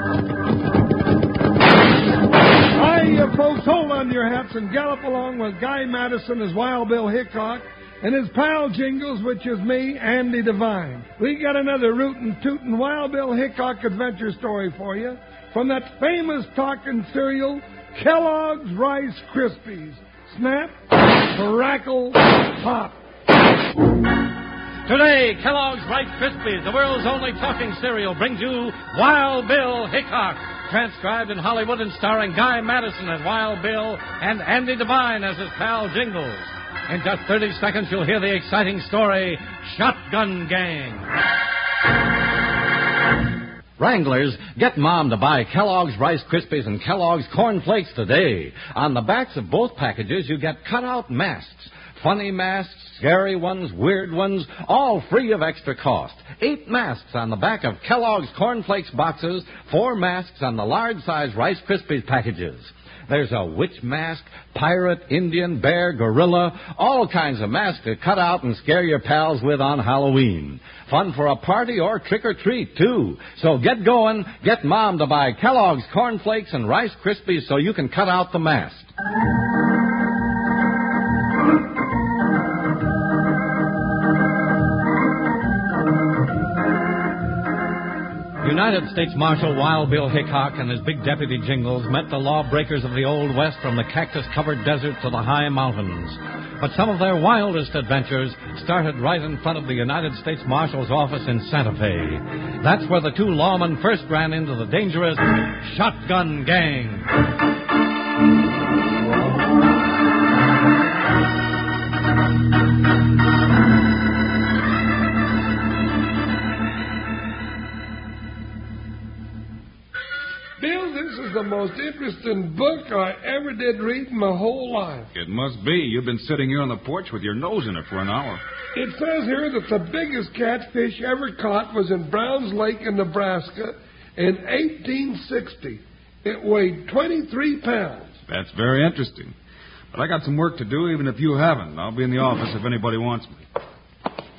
Hi, you folks. Hold on to your hats and gallop along with Guy Madison as Wild Bill Hickok and his pal Jingles, which is me, Andy Devine. We got another rootin' tootin' Wild Bill Hickok adventure story for you from that famous talking cereal, Kellogg's Rice Krispies. Snap, crackle, pop. today. Kellogg's Rice Krispies, the world's only talking cereal, brings you Wild Bill Hickok, transcribed in Hollywood and starring Guy Madison as Wild Bill and Andy Devine as his pal Jingles. In just 30 seconds, you'll hear the exciting story Shotgun Gang. Wranglers, get Mom to buy Kellogg's Rice Krispies and Kellogg's Corn Flakes today. On the backs of both packages, you get cut-out masks. Funny masks, scary ones, weird ones, all free of extra cost. Eight masks on the back of Kellogg's Corn Flakes boxes, four masks on the large-size Rice Krispies packages. There's a witch mask, pirate, Indian, bear, gorilla, all kinds of masks to cut out and scare your pals with on Halloween. Fun for a party or trick or treat, too. So get going, get Mom to buy Kellogg's Corn Flakes and Rice Krispies so you can cut out the mask. United States Marshal Wild Bill Hickok and his big deputy Jingles met the lawbreakers of the Old West from the cactus covered desert to the high mountains. But some of their wildest adventures started right in front of the United States Marshal's office in Santa Fe. That's where the two lawmen first ran into the dangerous Shotgun Gang. Bill, this is the most interesting book I ever did read in my whole life. It must be. You've been sitting here on the porch with your nose in it for an hour. It says here that the biggest catfish ever caught was in Browns Lake in Nebraska in 1860. It weighed 23 pounds. That's very interesting. But I got some work to do, even if you haven't. I'll be in the office if anybody wants me.